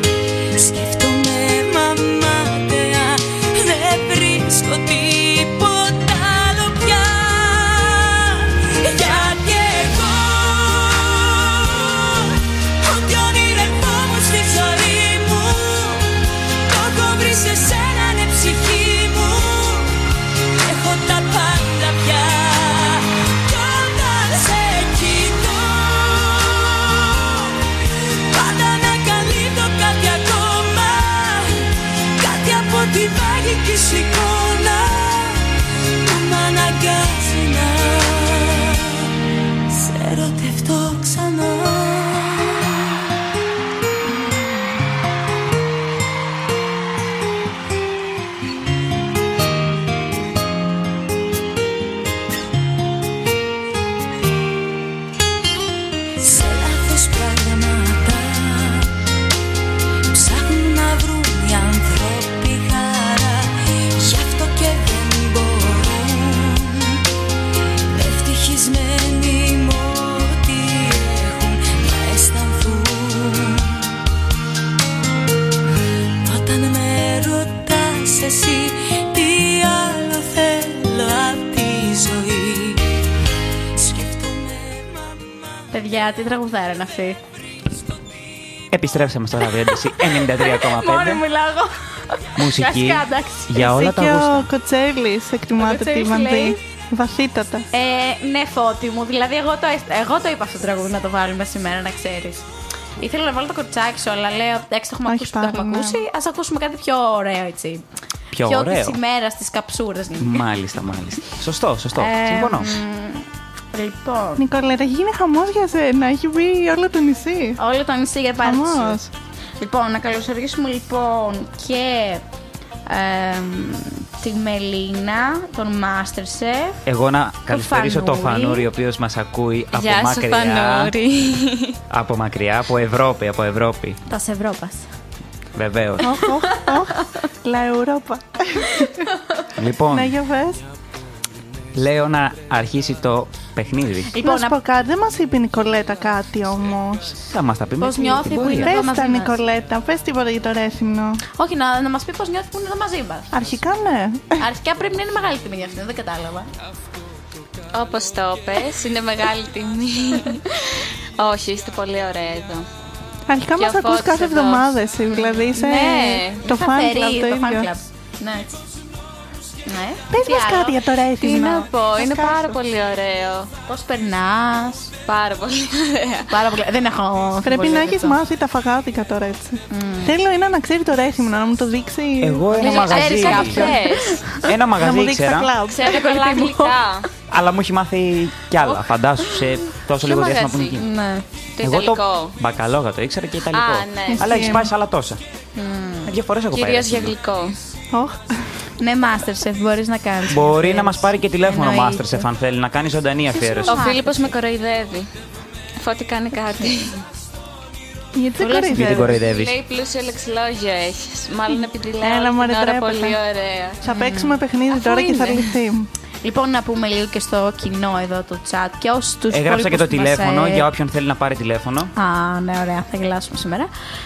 Σκέφτομαι μαμάτεα Δεν βρίσκω τίποτα άλλο πια Γιατί εγώ Ό,τι ονειρευόμουν στη ζωή μου Το έχω βρει σε σένα ναι ψυχή μου Έχω τα πάντα πια Κι όταν σε κοιτώ Πάντα να καλύπτω κάτι ακόμα Κάτι από τη μαγική σου εικόνα Που μ' αναγκάζει να Σε ερωτευτώ ξανά Σε λάθος πράγματα Ψάχνουν να βρουν οι άνθρωποι χαρά Γι' αυτό και δεν μπορούν Ευτυχισμένοι με ό,τι έχουν να αισθανθούν Όταν με ρωτάς εσύ Τι άλλο θέλω απ' τη ζωή Σκέφτομαι μαμά Παιδιά, τι τραγουδάρα είναι αυτή. Επιστρέψαμε στο ράδιο ένταση 93,5. Μόνο μιλάω εγώ. Μουσική Βασικά, εντάξει. για όλα Εσύ τα και γούστα. ο Κοτσέλη εκτιμάται τη Κοτσέλης βανδύ. λέει. Βαθύτατα. Ε, ναι, φώτη μου. Δηλαδή, εγώ το, αισθ- εγώ το είπα αυτό το τραγούδι να το βάλουμε σήμερα, να ξέρει. Ήθελα να βάλω το κορτσάκι σου, αλλά λέω εντάξει, το έχουμε Όχι ακούσει. Το έχουμε πάλι, ναι. ακούσει. Α ακούσουμε κάτι πιο ωραίο, έτσι. Πιο ωραίο. τη ημέρα, τη καψούρα. Μάλιστα, μάλιστα. Σωστό, σωστό. Συμφωνώ. Ε, Λοιπόν, Νικολέτα, έχει γίνει χαμό για σένα. Έχει μπει όλο το νησί. όλο το νησί για πάρτι Χαμό. σου. Λοιπόν, να καλωσορίσουμε λοιπόν και εμ, τη Μελίνα, τον Masterchef. Εγώ να καλησπέρισω το Φανούρι. Φανούρι, ο οποίο μα ακούει από Γεια σου, μακριά. Φανούρη. Από μακριά, από Ευρώπη, από Ευρώπη. Τα Ευρώπα. Βεβαίω. Οχ, οχ, οχ. Λα Ευρώπα. λοιπόν, Ναι, για πε. λέω να αρχίσει το παιχνίδι. Να Λοιπόν, σου να πω κάτι, δεν μα είπε η Νικολέτα κάτι όμω. Θα μα τα πει Πώς νιώθει που είναι. Πε μας τα, δίνεις. Νικολέτα, πε τίποτα για το Ρέθιμνο. όχι, να, να μα πει πώ νιώθει που είναι εδώ μαζί μα. Αρχικά ναι. Αρχικά πρέπει να είναι μεγάλη τιμή για αυτήν, δεν κατάλαβα. Όπως το πες, είναι μεγάλη τιμή. Όχι, είστε πολύ ωραία εδώ. Αρχικά Και μα ο ακού Φώτης κάθε εδώ. εβδομάδα εσύ. Δηλαδή είσαι Ναι, το Θα fan φέρει club το το fan ίδιο. club. Ναι, έτσι. Ναι. Πες Τι μας άλλο? κάτι για το Τι ρέιτινγκ. να πω, είναι Μας πάρα κάτσε. πολύ ωραίο. Πώς περνάς. Πάρα πολύ ωραία. Πάρα πολύ. Δεν έχω. Πρέπει να έχει έχει μάθει τα φαγάτικα τώρα έτσι. Mm. Θέλω ένα να ξέρει το ρέθιμο, να μου το δείξει. Εγώ ένα Νομίζω ξέρεις μαγαζί. κάποιον. Ένα να μου μαγαζί δείξει τα ήξερα, κλαμπ. Ξέρω πολλά αγγλικά. αλλά μου έχει μάθει κι άλλα. Φαντάσου σε τόσο Ποιο λίγο διάστημα που μαγαζί? είναι εκεί. Ναι. Το Εγώ ιταλικό. το μπακαλόγα το ήξερα και ιταλικό. Α, ναι. Αλλά έχει πάει σε άλλα τόσα. Ε, Δύο φορέ έχω πάει. Κυρίω ρε. για γλυκό. Οχ. Ναι, Masterchef μπορεί να κάνει. Μπορεί να μα πάρει και τηλέφωνο Εννοείται. Masterchef αν θέλει να κάνει ζωντανή αφιέρωση. Ο Φίλιππο με κοροϊδεύει. Φώτη κάνει κάτι. Γιατί δεν λες κοροϊδεύεις. Γιατί κοροϊδεύει. Λέει πλούσιο λεξιλόγιο έχει. Μάλλον επειδή λέει Έλα, μωρέ, την ώρα τρέπεσαι. πολύ ωραία. Θα παίξουμε παιχνίδι τώρα και θα είναι. λυθεί. Λοιπόν, να πούμε λίγο και στο κοινό εδώ το chat και όσου του Έγραψα και το τηλέφωνο για όποιον θέλει να πάρει τηλέφωνο. ε- Α, ναι, ωραία, θα γελάσουμε σήμερα.